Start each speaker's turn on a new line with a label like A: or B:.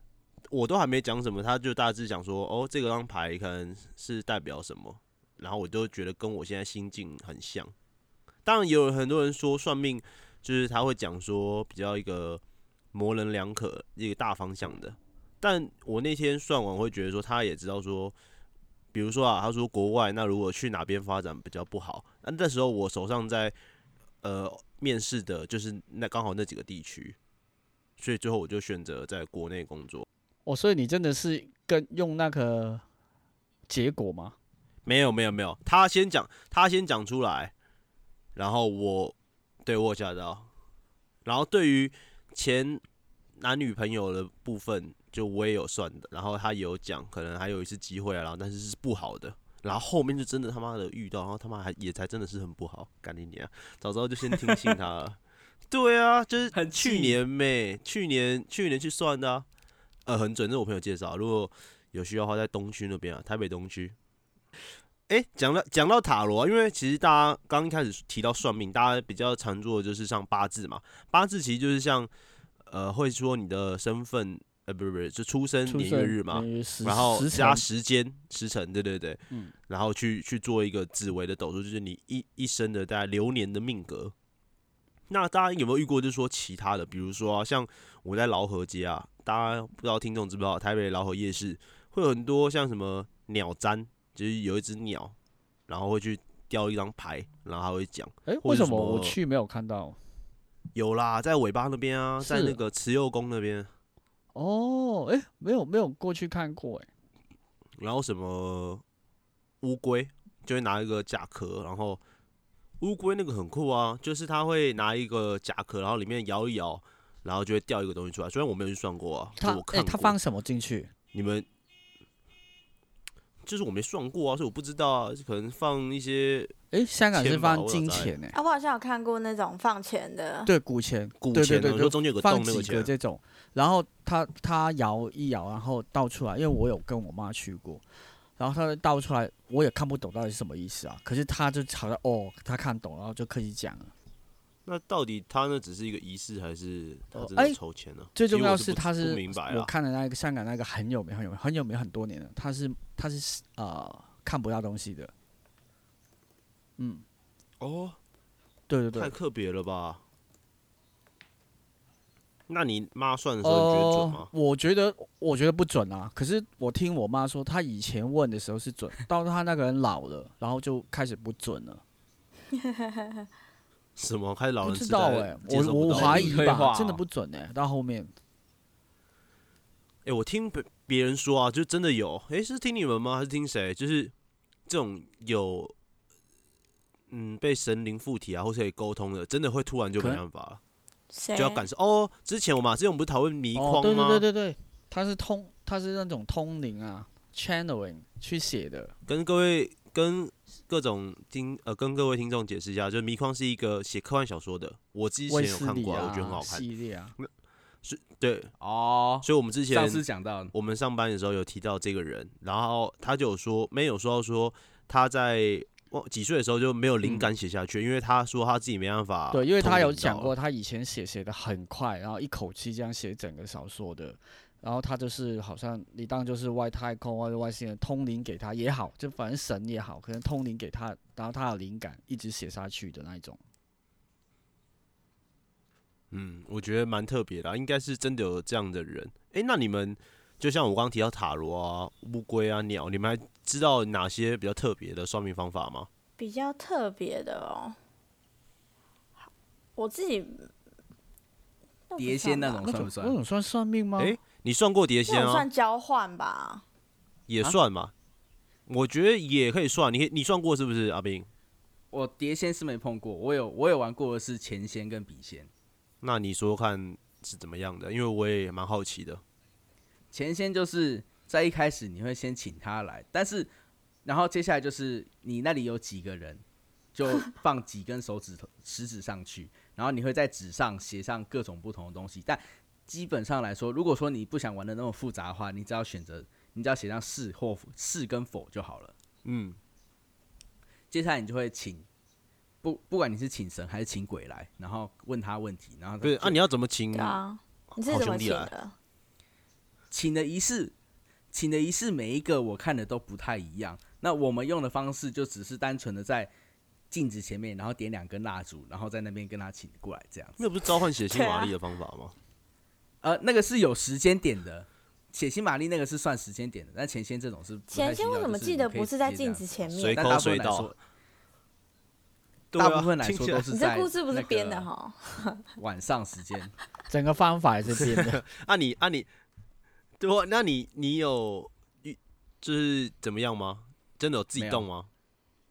A: 我都还没讲什么，他就大致讲说，哦，这个张牌可能是代表什么，然后我就觉得跟我现在心境很像。当然，也有很多人说算命就是他会讲说比较一个模棱两可、一个大方向的，但我那天算完会觉得说，他也知道说。比如说啊，他说国外那如果去哪边发展比较不好，那那时候我手上在呃面试的就是那刚好那几个地区，所以最后我就选择在国内工作。
B: 哦，所以你真的是跟用那个结果吗？
A: 没有没有没有，他先讲他先讲出来，然后我对我有吓到，然后对于前男女朋友的部分，就我也有算的，然后他也有讲，可能还有一次机会啊，然后但是是不好的，然后后面就真的他妈的遇到，然后他妈还也才真的是很不好，干你娘！早知道就先听信他了。对啊，就是
C: 很
A: 去
C: 气
A: 年呗，去年去年去算的、啊，呃，很准，这是我朋友介绍，如果有需要的话，在东区那边啊，台北东区。哎，讲到讲到塔罗啊、因为其实大家刚一开始提到算命，大家比较常做的就是像八字嘛，八字其实就是像呃，会说你的身份，呃，不是不是，就出生
B: 出
A: 年月
B: 生
A: 日嘛，
B: 年月时
A: 然后
B: 时
A: 加
B: 辰
A: 时间时辰，对对对，
B: 嗯
A: 然后去去做一个紫微的斗数，就是你一一生的大概流年的命格。那大家有没有遇过，就是说其他的，比如说啊，像我在劳河街啊，大家不知道听众知不知道，台北劳河夜市会有很多像什么鸟占，就是有一只鸟，然后会去雕一张牌，然后还会讲。
B: 哎、
A: 或
B: 为
A: 者
B: 什么
A: 什
B: 我
A: 么
B: 去没有看到？
A: 有啦，在尾巴那边啊，在
B: 是
A: 那
B: 哦
A: 个慈幼宫那边，
B: 哦，哎、没有没有过去看过、哎，
A: 然后什么乌龟就会拿一个甲壳，然后乌龟那个很酷啊，就是它会拿一个甲壳，然后里面摇一摇，然后就会掉一个东西出来。虽然我没有去算过啊，
B: 他
A: 就我
B: 哎、
A: 看过。
B: 他放什么进去？
A: 你们就是我没算过啊，所以我不知道啊，可能放一些
B: 哎、香港是
A: 钱吧
B: 放
A: 我有
B: 金
A: 在
B: 钱哎、
D: 啊，我好像有看过那种放钱的，
B: 对古钱，
A: 古
B: 对
A: 钱、啊，
B: 对对，
A: 你
B: 就
A: 说中间有个
B: 放
A: 洞那
B: 几
A: 钱
B: 个
A: 啊，
B: 这种，然后他他摇一摇，然后倒出来，因为我有跟我妈去过，然后他倒出来，我也看不懂到底是什么意思啊。可是他就好像哦，他看懂，然后就可以讲了。
A: 那到底它那只是一个仪式，还是它
B: 哦
A: 真的
B: 哎
A: 抽签呢、
B: 最
A: 其实我
B: 重要
A: 是
B: 是
A: 不
B: 他
A: 不
B: 是
A: 明白啊
B: 我看的那个香港那个很有名很有名很有名很多年了，他是他是呃看不到东西的，嗯，
A: 哦，
B: 对对
A: 太
B: 对，
A: 特别了吧？那你妈算的时候，你觉得准
B: 哦
A: 吗，？
B: 我觉得我觉得不准啊。可是我听我妈说，她以前问的时候是准， 到她那个人老了，然后就开始不准了。
A: 什么？开始老
B: 不
A: 人
B: 知
A: 痴
B: 道
A: 呆
B: 哎、
A: 了？接
B: 我
A: 受不
B: 我
A: 到
B: 怀
C: 能力
B: 疑
C: 退
B: 吧，
C: 化
B: 真的
C: 哦
B: 不准哎、到后面
A: 哎、我听别别人说啊，就真的有。哎、是听你们吗？还是听谁？就是这种有，嗯，被神灵附体啊，或是可以沟通的，真的会突然就
B: 可
A: 没
B: 能
A: 办法了，
D: 谁
A: 就要感受。哦，之前我们啊之前我们不是讨论迷
B: 哦，
A: 框
B: 对
A: 吗？
B: 对对对对，他是通，他是那种通灵啊，channeling 去写的。
A: 跟各位跟各种听呃跟各位听众解释一下，就是迷框是一个写科幻小说的，我之前
B: 威
A: 有
B: 斯
A: 看
B: 理
A: 过、我
B: 啊
A: 觉得很好看。
B: 系列啊，
A: 对，
C: 哦，
A: 所以我们之前
C: 上次讲到
A: 我们上班的时候有提到这个人，然后他就有说没有说到说他在忘几岁的时候就没有灵感写下去，因为他说他自己没办法通灵到。
B: 嗯对，因为他有讲过，他以前写写的很快，然后一口气这样写整个小说的，然后他就是好像你当就是外太空或者外星人通灵给他也好，就反正神也好，可能通灵给他，然后他有灵感一直写下去的那一种。
A: 嗯，我觉得蛮特别的啊、应该是真的有这样的人。诶，那你们就像我刚刚提到塔罗啊、乌龟啊、鸟，你们还知道哪些比较特别的算命方法吗？
D: 比较特别的哦。我自己
C: 碟仙那种
B: 那
C: 算
B: 种
C: 不
B: 那
C: 算？
B: 种算算命吗？
A: 诶你算过碟
D: 那
A: 仙
C: 哦
D: 种
A: 啊
D: 算？交换吧？
A: 也
C: 啊
A: 算吧。我觉得也可以算，你可以你算过是不是，阿斌？
C: 我碟仙是没碰过，我有我有玩过的是钱仙跟笔仙。
A: 那你说看是怎么样的？因为我也蛮好奇的。
C: 前先就是在一开始你会先请他来，但是然后接下来就是你那里有几个人，就放几根手指头食指上去，然后你会在纸上写上各种不同的东西。但基本上来说，如果说你不想玩的那么复杂的话，你只要选择，你只要写上是或否是跟否就好了。
A: 嗯，
C: 接下来你就会请不不管你是请神还是请鬼来，然后问他问题，然后
A: 不是啊？你要怎么请
D: 对
A: 好
C: 嗯
D: 啊，你是怎么
A: 兄弟
D: 请
A: 来？
D: 的？
C: 请的仪式，请的仪式每一个我看的都不太一样。那我们用的方式就只是单纯的在镜子前面，然后点两根蜡烛，然后在那边跟他请过来这样子。
A: 那不是召唤血腥
D: 对
A: 玛
D: 啊
A: 丽的方法吗？
C: 呃，那个是有时间点的，血腥玛丽那个是算时间点的，但前仙这种啊是不太
D: 前
C: 需
D: 先
C: 要
D: 为什么
C: 就是
D: 记
C: 你
D: 得
C: 可以
D: 不
C: 直
D: 是在
C: 接这
D: 镜
C: 样
D: 子前
A: 所以
D: 面？
C: 但
A: 口
C: 大部分
A: 水
C: 来
A: 道
C: 说
A: 对
C: 大
A: 啊
C: 部分来
A: 听
C: 说
A: 起来
C: 都是
D: 你 这
C: 在
D: 故事不是
C: 那个
D: 编的哈？
C: 晚上时间，
B: 整个方法也是变 的。
A: 啊你啊你，对不？那你你有遇就是怎么样吗？真的有自
C: 没
A: 己
C: 有
A: 动吗？